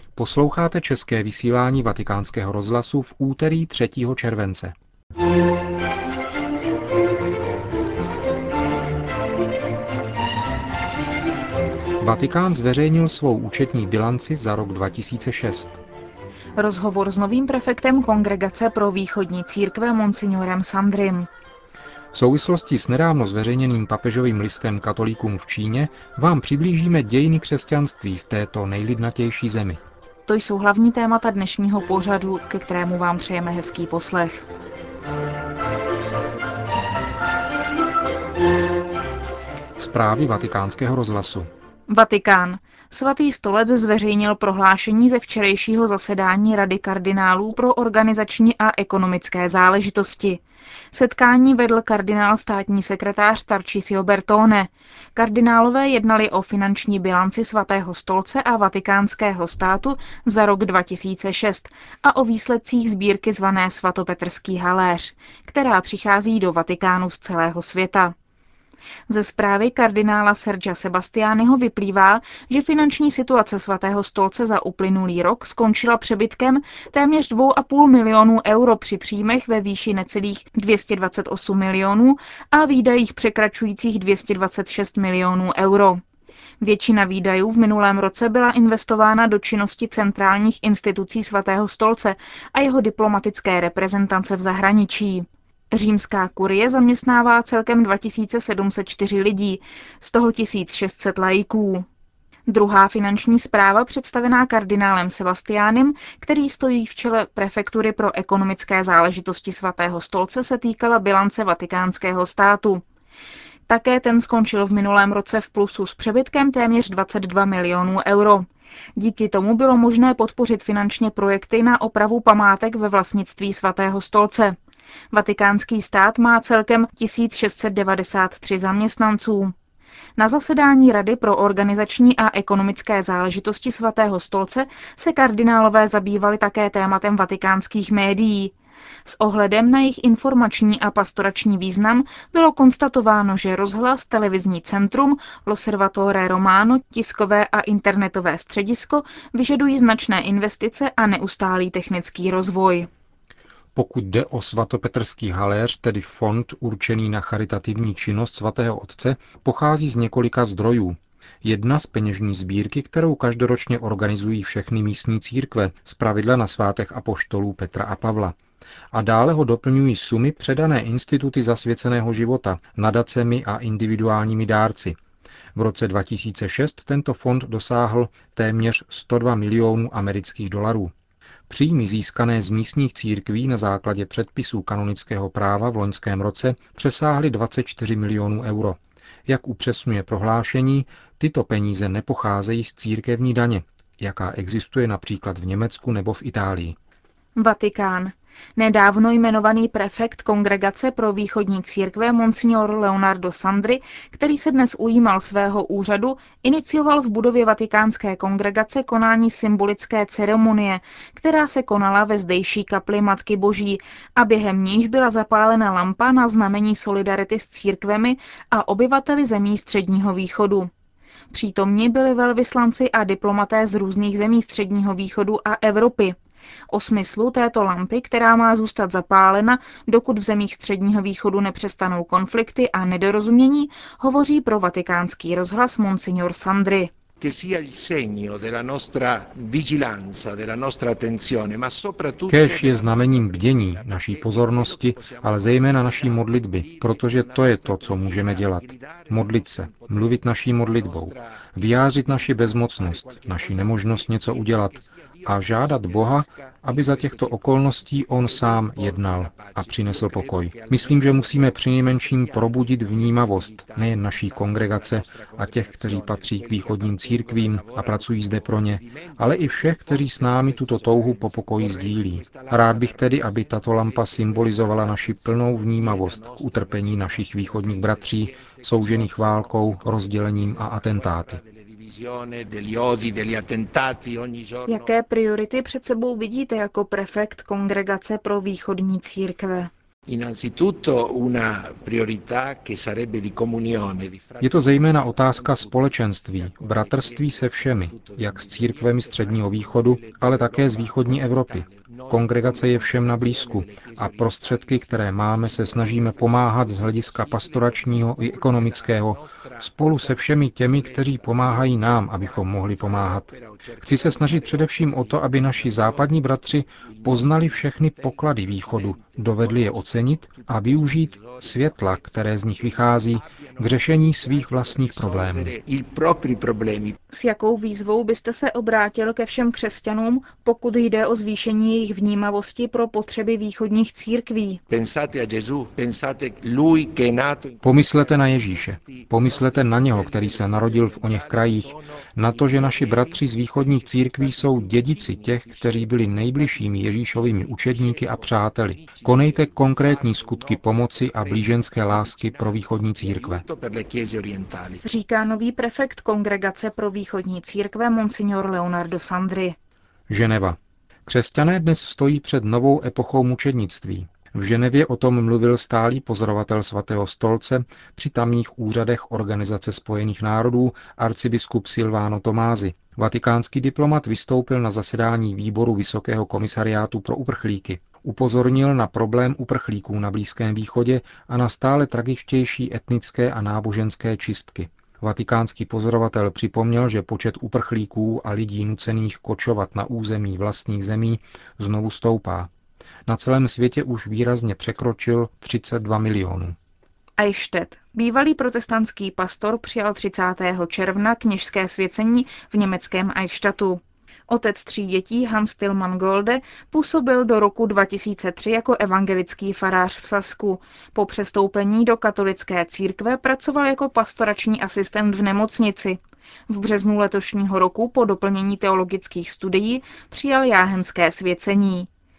Posloucháte české vysílání Vatikánského rozhlasu v úterý 3. července. Vatikán zveřejnil svou účetní bilanci za rok 2006. Rozhovor s novým prefektem Kongregace pro východní církve Monsignorem Sandrim. V souvislosti s nedávno zveřejněným papežovým listem katolíkům v Číně vám přiblížíme dějiny křesťanství v této nejlidnatější zemi. To jsou hlavní témata dnešního pořadu, ke kterému vám přejeme hezký poslech. Zprávy vatikánského rozhlasu. Vatikán. Svatý stolec zveřejnil prohlášení ze včerejšího zasedání Rady kardinálů pro organizační a ekonomické záležitosti. Setkání vedl kardinál státní sekretář Tarcisio Bertone. Kardinálové jednali o finanční bilanci svatého stolce a vatikánského státu za rok 2006 a o výsledcích sbírky zvané svatopetrský haléř, která přichází do Vatikánu z celého světa. Ze zprávy kardinála Sergia Sebastiányho vyplývá, že finanční situace svatého stolce za uplynulý rok skončila přebytkem téměř 2,5 milionů euro při příjmech ve výši necelých 228 milionů a výdajích překračujících 226 milionů euro. Většina výdajů v minulém roce byla investována do činnosti centrálních institucí svatého stolce a jeho diplomatické reprezentace v zahraničí. Římská kurie zaměstnává celkem 2704 lidí, z toho 1600 laiků. Druhá finanční zpráva představená kardinálem Sebastiánem, který stojí v čele prefektury pro ekonomické záležitosti svatého stolce, se týkala bilance vatikánského státu. Také ten skončil v minulém roce v plusu s přebytkem téměř 22 milionů euro. Díky tomu bylo možné podpořit finančně projekty na opravu památek ve vlastnictví svatého stolce. Vatikánský stát má celkem 1693 zaměstnanců. Na zasedání Rady pro organizační a ekonomické záležitosti svatého stolce se kardinálové zabývali také tématem vatikánských médií. S ohledem na jejich informační a pastorační význam bylo konstatováno, že rozhlas, televizní centrum, Loservatore Romano, tiskové a internetové středisko vyžadují značné investice a neustálý technický rozvoj. Pokud jde o svatopetrský haléř, tedy fond určený na charitativní činnost svatého otce, pochází z několika zdrojů. Jedna z peněžní sbírky, kterou každoročně organizují všechny místní církve, pravidla na svátech apoštolů Petra a Pavla. A dále ho doplňují sumy předané instituty zasvěceného života, nadacemi a individuálními dárci. V roce 2006 tento fond dosáhl téměř 102 milionů amerických dolarů. Příjmy získané z místních církví na základě předpisů kanonického práva v loňském roce přesáhly 24 milionů euro. Jak upřesňuje prohlášení, tyto peníze nepocházejí z církevní daně, jaká existuje například v Německu nebo v Itálii. Vatikán. Nedávno jmenovaný prefekt Kongregace pro východní církve Monsignor Leonardo Sandri, který se dnes ujímal svého úřadu, inicioval v budově Vatikánské kongregace konání symbolické ceremonie, která se konala ve zdejší kapli Matky Boží a během níž byla zapálena lampa na znamení solidarity s církvemi a obyvateli zemí Středního východu. Přítomní byli velvyslanci a diplomaté z různých zemí Středního východu a Evropy. O smyslu této lampy, která má zůstat zapálena, dokud v zemích Středního východu nepřestanou konflikty a nedorozumění, hovoří pro vatikánský rozhlas Monsignor Sandri che sia il segno della nostra vigilanza, della nostra attenzione, ma soprattutto... Kéž je znamením bdění naší pozornosti, ale zejména naší modlitby, protože to je to, co můžeme dělat. Modlit se, mluvit naší modlitbou, vyjádřit naši bezmocnost, naši nemožnost něco udělat a žádat Boha, aby za těchto okolností On sám jednal a přinesl pokoj. Myslím, že musíme přinejmenším probudit vnímavost nejen naší kongregace a těch, kteří patří k východním církvím a pracují zde pro ně, ale i všech, kteří s námi tuto touhu po pokoji sdílí. Rád bych tedy, aby tato lampa symbolizovala naši plnou vnímavost k utrpení našich východních bratří, soužených válkou, rozdělením a atentáty. Jaké priority před sebou vidíte jako prefekt Kongregace pro východní církve? Je to zejména otázka společenství, bratrství se všemi, jak s církvemi středního východu, ale také z východní Evropy. Kongregace je všem na blízku a prostředky, které máme, se snažíme pomáhat z hlediska pastoračního i ekonomického spolu se všemi těmi, kteří pomáhají nám, abychom mohli pomáhat. Chci se snažit především o to, aby naši západní bratři poznali všechny poklady východu, dovedli je ocenit a využít světla, které z nich vychází, k řešení svých vlastních problémů. S jakou výzvou byste se obrátil ke všem křesťanům, pokud jde o zvýšení jejich vnímavosti pro potřeby východních církví? Pomyslete na Ježíše. Pomyslete na něho, který se narodil v oněch krajích, na to, že naši bratři z východních církví jsou dědici těch, kteří byli nejbližšími Ježíšovými učedníky a přáteli. Konejte konkrétní skutky pomoci a blíženské lásky pro východní církve. Říká nový prefekt Kongregace pro východní církve Monsignor Leonardo Sandri. Ženeva. Křesťané dnes stojí před novou epochou mučednictví. V Ženevě o tom mluvil stálý pozorovatel svatého stolce při tamních úřadech Organizace spojených národů arcibiskup Silvano Tomázy. Vatikánský diplomat vystoupil na zasedání výboru Vysokého komisariátu pro uprchlíky. Upozornil na problém uprchlíků na Blízkém východě a na stále tragičtější etnické a náboženské čistky. Vatikánský pozorovatel připomněl, že počet uprchlíků a lidí nucených kočovat na území vlastních zemí znovu stoupá. Na celém světě už výrazně překročil 32 milionů. Eichstätt. Bývalý protestantský pastor přijal 30. června kněžské svěcení v německém Eichstadtu. Otec tří dětí Hans Tillmann Golde působil do roku 2003 jako evangelický farář v Sasku. Po přestoupení do katolické církve pracoval jako pastorační asistent v nemocnici. V březnu letošního roku po doplnění teologických studií přijal jáhenské svěcení.